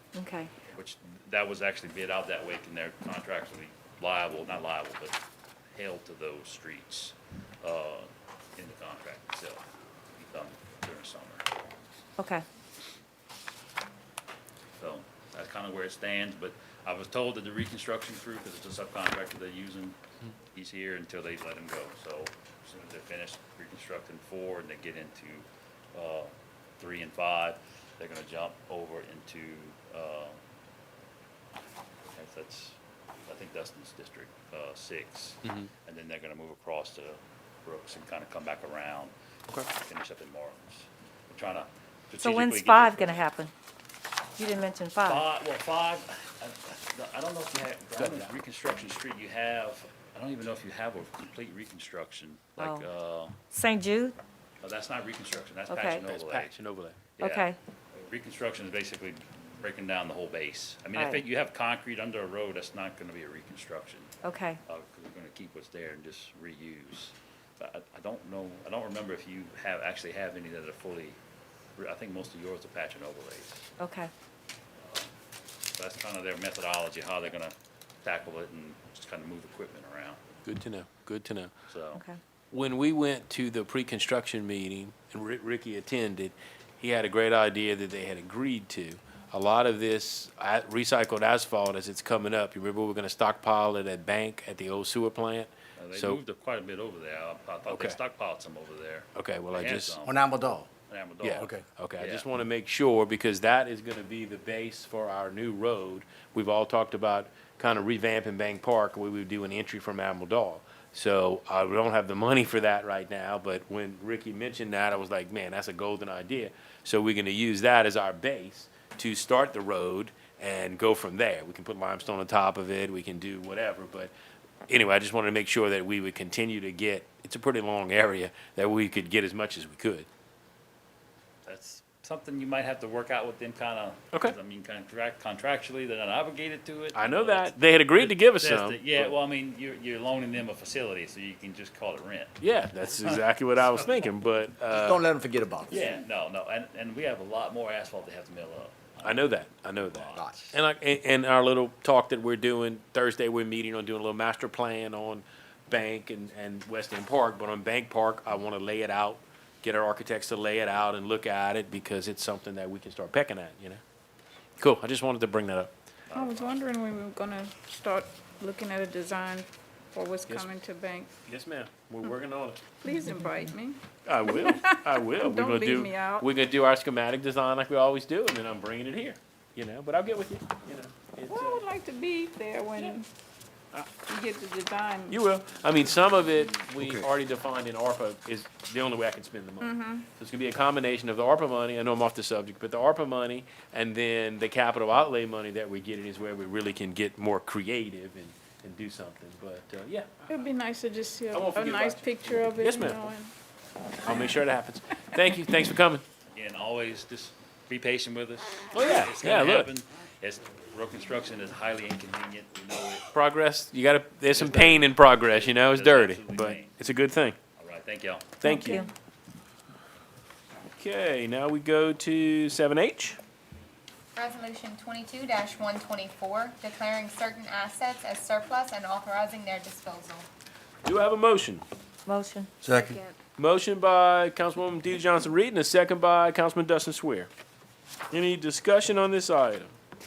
Okay, which, that was actually bid out that way and they're contractually liable, not liable, but held to those streets, uh, in the contract itself, um, during summer. okay, So that's kind of where it stands, but I was told that the reconstruction crew, because it's a subcontractor they're using, he's here until they let him go. So as soon as they're finished reconstructing four and they get into, uh, three and five, they're gonna jump over into, uh, I think that's, I think Dustin's district, uh, six. And then they're gonna move across to Brooks and kind of come back around, finish up in Marlins. We're trying to so strategically. when's get this- five gonna happen? You didn't mention five. Five, well, five, uh, I- I, I don't know if you have, I don't know if Reconstruction Street you have, I don't even know if you have a complete reconstruction, like, uh, no, St. Jude? that's not reconstruction, that's Oh. Okay. patch and That's overlay. patch and overlay. Yeah. Okay. Reconstruction is basically breaking down the whole base. I mean, if Right. it- you have concrete under a road, that's not gonna be a reconstruction, Okay, uhbecause we we're gonna keep what's there and just reuse. But I, I don't know, I don't remember if you have, actually have any that are fully, re- I think most of yours are patch and overlays. okay, That's kind of their methodology, how they're gonna tackle it and just kind of move equipment around, Good to know. Good to know. so. okay. When we went to the pre-construction meeting and Ri- Ricky attended, he had a great idea that they had agreed to. A lot of this a- recycled asphalt as it's coming up. You remember we were going to stockpile it at Bank at the old sewer plant. Uh, They so moved up quite a bit over there, I- I thought they Okay. stockpiled some over there. okay, well I They had just some On Amador. in Amador. yeah Okay. okay. I Yeah. just want to make sure because that is going to be the base for our new road. We've all talked about kind of revamping Bank Park. We would do an entry from Amaldahl. So I don't have the money for that right now, but when Ricky mentioned that, I was like, man, that's a golden idea. So we're gonna use that as our base to start the road and go from there. We can put limestone on top of it, we can do whatever, but anyway, I just wanted to make sure that we would continue to get, it's a pretty long area, that we could get as much as we could. That's something you might have to work out with them kind of. Okay. I mean, contract, contractually, they're not obligated to it. I know you that's- that, they had agreed to give us that's some. the- Yeah, but- well, I mean, you're, you're loaning them a facility, so you can just call it rent. Yeah, that's exactly what I was thinking, but, uh, Don't let them forget about us. Yeah, no, no, and, and we have a lot more asphalt they have to mill up. I know that, I know that. Lots. And like, and, and our little talk that we're doing Thursday, we're meeting on doing a little master plan on Bank and, and West End Park. But on Bank Park, I want to lay it out, get our architects to lay it out and look at it because it's something that we can start pecking at, you know? Cool. I just wanted to bring that up. I was wondering when we were gonna start looking at a design for what's Yes. coming to bank. Yes, ma'am. We're working on it. Please invite me. I will. I will. We're Don't gonna leave do- me out. We're gonna do our schematic design like we always do, and then I'm bringing it here, you know, but I'll get with you, you know. It's, Well, uh, I would like to be there when you get the design. You will. I mean, some of it, we Okay. already defined in ARPA is the only way I can spend the money. Mm-hmm. So it's gonna be a combination of the ARPA money, I know I'm off the subject, but the ARPA money and then the capital outlay money that we're getting is where we really can get more creative and, and do something, but, uh, yeah. It'd be nice to just see I a, won't a forget nice about you. picture of it. Yes, you ma'am. know, and- I'll make sure it happens. Thank you, thanks for coming. And always just be patient with us. Oh, yeah, It's yeah, gonna look, happen. It's, road construction is highly inconvenient, we know it. progress, you gotta, there's some It's pain in progress, you know, it's It's dirty, absolutely but pain. it's a good thing. All right, thank y'all. Thank you. Okay, now we go to seven H. Resolution twenty-two one twenty-four, declaring certain assets as surplus and authorizing their disposal. Do I have a motion? Motion, Second. Motion by Councilwoman Dee Johnson Reed and a second by Councilman Dustin Swear. Any discussion on this item?